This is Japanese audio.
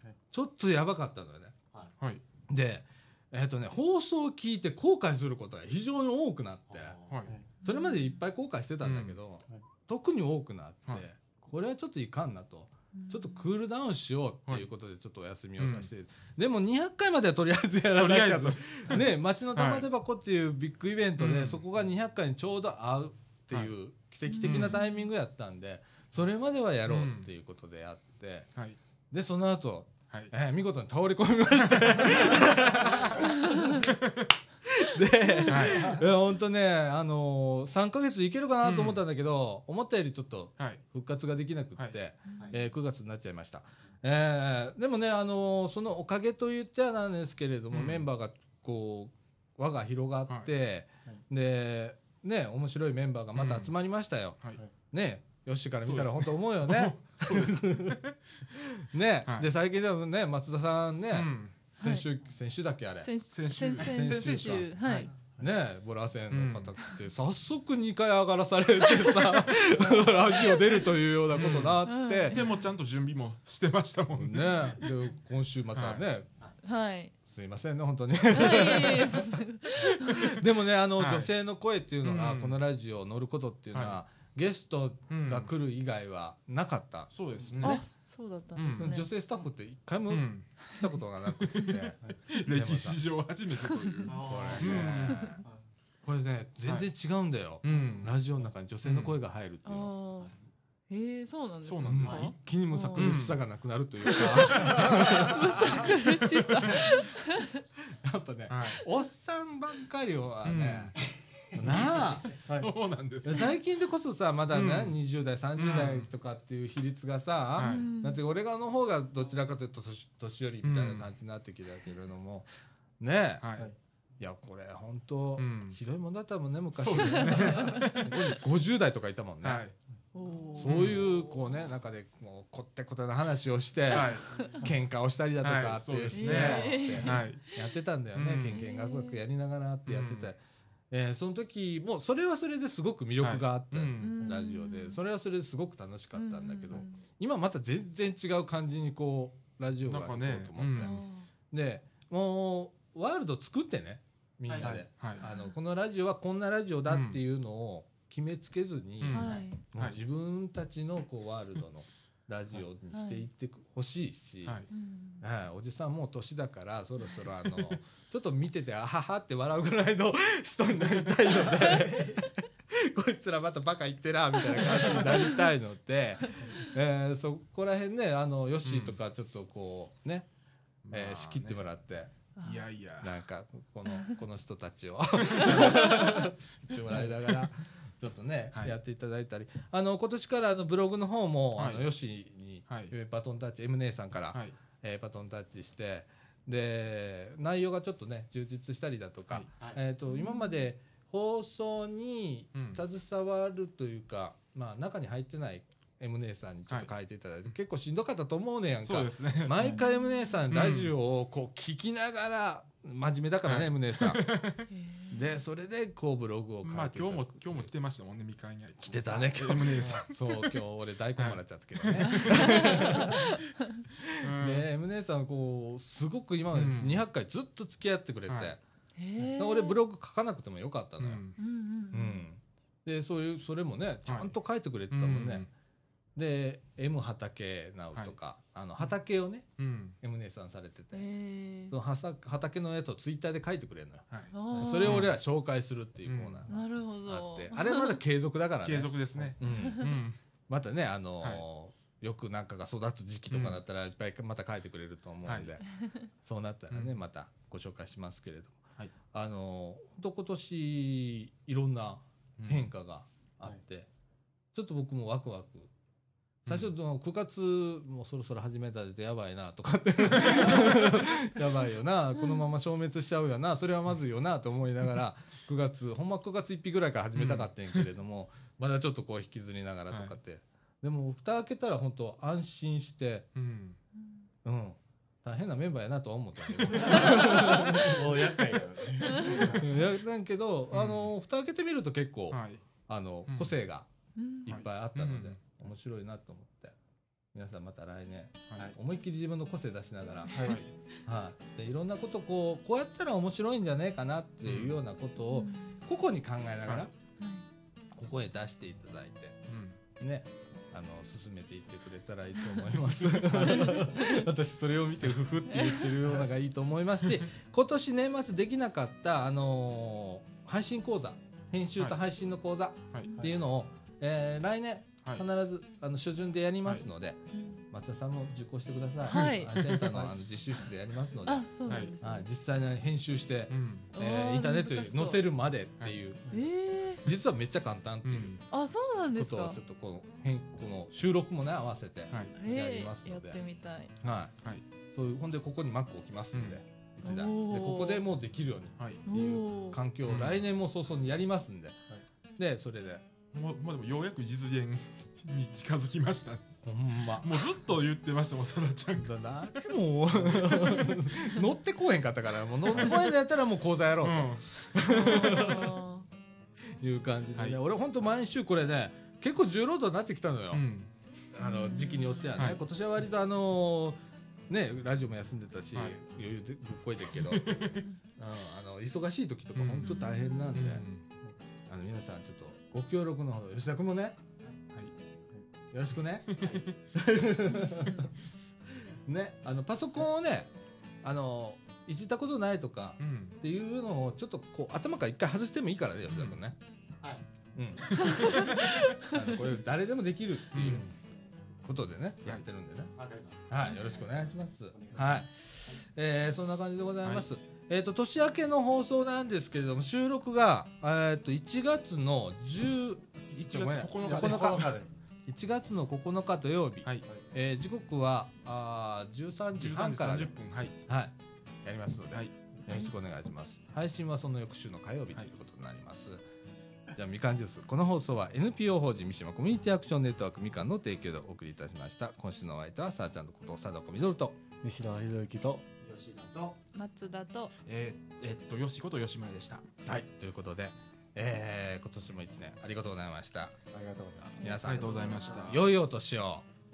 ちょっとやばかったのよねはい。でえっ、とね放送を聞いて後悔することが非常に多くなってはいそれまでいっぱい後悔してたんだけど、うんはい特に多くなって、はいこれはちょっといかんなと。ちょっとクールダウンしようっていうことでちょっとお休みをさせて、でも200回まではとりあえずやらとなりきあえゃずと、 ね、町の玉手箱っていうビッグイベントで、うんそこが200回にちょうど合うっていう奇跡的なタイミングやったんで、それまではやろうっていうことでやって、はい。でその後、はい。えー見事に倒れ込みましてではい。いや本当ね、あのー、3か月いけるかなと思ったんだけど、思ったよりちょっとはい。復活ができなくって、はいえー9月になっちゃいました、えーでもね、あのーそのおかげと言ってはなんですけれども、うんメンバーがこう輪が広がって、でね面白いメンバーがまた集まりましたよ、はい。ねヨッシーから見たらそ本当思うよねそうです。ね、はいで最近でもね松田さんね、うん。先週、先週だっけあれ先先週先先先先週週かはい。ねボラ戦の方来て、早速2回上がらされてさ ラジオ出るというようなことがあって、でもちゃんと準備もしてましたもんね。ね、で今週またね、はい。すいませんね本当 にはいいやいやいや。そうそうでもねあの、はい女性の声っていうのが、うんこのラジオ乗ることっていうのは、はゲストうんが来る以外はなかった、そうですあね。、そうだったんですそそのね女。性スタッフって一回もう来ん。たことがなく て、歴史上初めてという。こあれうねん、これね全然違うんだよ、うん。ラジオの中に女性の声が入るっていうのは、ああ。ええそうなんですそうねなんです一気にむさ苦しさがなくなるというか、苦しさ。やっぱねはい。おっさんばっかりはね、 なあそうなんで す。最近でこそさまだね、うん20代30代とかっていう比率がさ、はいうんだって俺がの方がどちらかというと年年寄りみたいな感じになってきたけれども、ねえはい。いやこれ本当、うんひどいもんだったもんね昔そうです ね。 50代とかいたもんね、はい。おーそういうこうね中でもうこってこての話をして、は喧嘩をしたりだとはかいってそういうでねすねってい。はい。やってたんだよね、うんけんけんがくがくやりながらってやってて、うんえーその時もうそれはそれですごく魅力があって、はいううんんラジオでそれはそれですごく楽しかったんだけど、ううん今また全然違う感じにこうラジオがな行んこかうねと思って、あうんでもうワールド作ってねみんなで、はいはい。あのこのラジオはこんなラジオだっていうのを決めつけずに、うんーもはい。う自分たちのこうワールドのラジオにしていってほしいし、はい。うんはい、おじさんもう年だからそろそろあ のちょっと見ててあははって笑うぐらいの人になりたいので こいつらまたバカ言ってなみたいな感じになりたいの で、えーそこら辺ねあのヨッシーとかちょっとこうね、えー仕切ってもららって、いやいや。なんかこ のこの人たちを仕切ってもらいながら。ちょっとね、はいやっていただいたり、あの今年からあのブログの方も、あのはいヨッシーに、はいえーバトンタッチ M 姉さんから、はい。えーバトンタッチしてで内容がちょっとね充実したりだとか、はいはいえー、と今まで放送にうん携わるというか、まあ、中に入ってない M 姉さんにちょっと書いていただいて、結構しんどかったと思うねやんそうかで。すね。毎回 M 姉さんうんラジオをこう聞きながら真面目だからね、はい M 姉 さんへでそれでこうブログを書いてまあ今日も今日も来来ててましたもんね、みかんに。来てたね今日 M 姉さ そう今日俺大根もらっちゃったけどね、ん。うんで M 姉さんこうすごく今までうん200回ずっと付き合ってくれて、はいえだから俺ブログ書かなくてもよかったうのよ、んうんうんうんでそういうそれもねちゃんと書いてくれてたもんね、。で M 畑直とか、あの畑をねうん。 M 姉さんされてて、うん。えそのはさ畑のやつをツイッターで書いてくれるのよはい。ーそれを俺ら紹介するっていうコーナーなるほがあっどて、。あれまだ継続だからね継続ですね。うんうん。またねあのーはよくなんかが育つ時期とかだったらいっぱいまた書いてくれると思うんで、はそうなったらね、うんまたご紹介しますけれども、はいあのーほんと今年いろんな変化があって、ちょっと僕もワクワク最初の9月もうそろそろ始めたでやばいなとかって やばいよなこのまま消滅しちゃうよなそれはまずいよなと思いなが ら9月ほんま9月1日ぐらいから始めたかったんやけれども、まだちょっとこう引きずりながらとかってでも蓋開けたら本当安心して、うんうん、大変なメンバーやなとは思ったけ どもう厄介だよね。いやだけど、うんあの蓋開けてみると結構、はいあのうん個性がうんいっぱいあったので、はい面白いなと思って皆さんまた来年はい思いっきり自分の個性出しながら、はい。はい、でいろんなことこうこうやったら面白いんじゃねえかなっていうようなことを、うん個々に考えながら、はいここへ出していただいて。うんね、あの進めていってくれたらいいと思います。私それを見てふふって言ってるようなのがいいと思いますし、今年年末できなかったあのー配信講座、編集と配信の講座はいっていうのを、えー来年はい必ず、あの初旬でやりますので、松田さんも受講してください。はアイセンターのあの実習室でやりますので、あそうなんですね、はい実際に編集して、うんえーインターネットに載せるるまでっていう、えー、実はめっちゃ簡単ってういう。んあそうなんでこすとをかちょっとこの変この収録もね合わせて、はいやえりますー、やのっでてみ たいはいはいそういうほんでここにマック置きますんで、うん一台おーでここでもうできるようにはいっていおうー環境をうん来年も早々にやりますんで、でそれでもうまあでもようやく実現に近づきましたほんま もうずっと言ってましたもんさだちゃんが誰も乗ってこうへんかったからもう乗ってこうへんのやったらもう講座やろううんあという感じでね、はい俺ほんと毎週これね結構重労働になってきたのよ、うんあの時期によってはね、はい今年は割とあのねラジオも休んでたし、はい余裕でぶっこいてるけ どうんあの忙しい時とか本当大変なんで、あの皆さんちょっとご協力のほど吉田君もね、よろしく ね、 ねあのパソコンをねあのいじったことないとかうんうんっていうのをちょっとこう頭から一回外してもいいからね吉田君ね、はいうん、 あのこれ誰でもできるっていうことでね、いやってるんでねわかりますはい、よろしくお願いします。お願いしますはい、えーそんな感じでございます。えっ、と年明けの放送なんですけれども収録がえっ、と1月の10 1月ごめん9日 こですの中です。 1月の9日土曜日、はいえー時刻はあー13時13半時からで30分はいはいやりますので、はいよろしくお願いします。配信はその翌週の火曜日とはいいうことになります。じゃあみかんジュースこの放送は NPO 法人三島コミュニティアクションネットワークみかんの提供でお送りいたしました今週のお相手はさあちゃんのことさだこみどると西野博之と。吉田とー松田とえーえっとよしこと吉村でしたはい、ということで、えー今年も一年ありがとうございました。ありがとうございます。皆さありんがと、うございました良いお年を。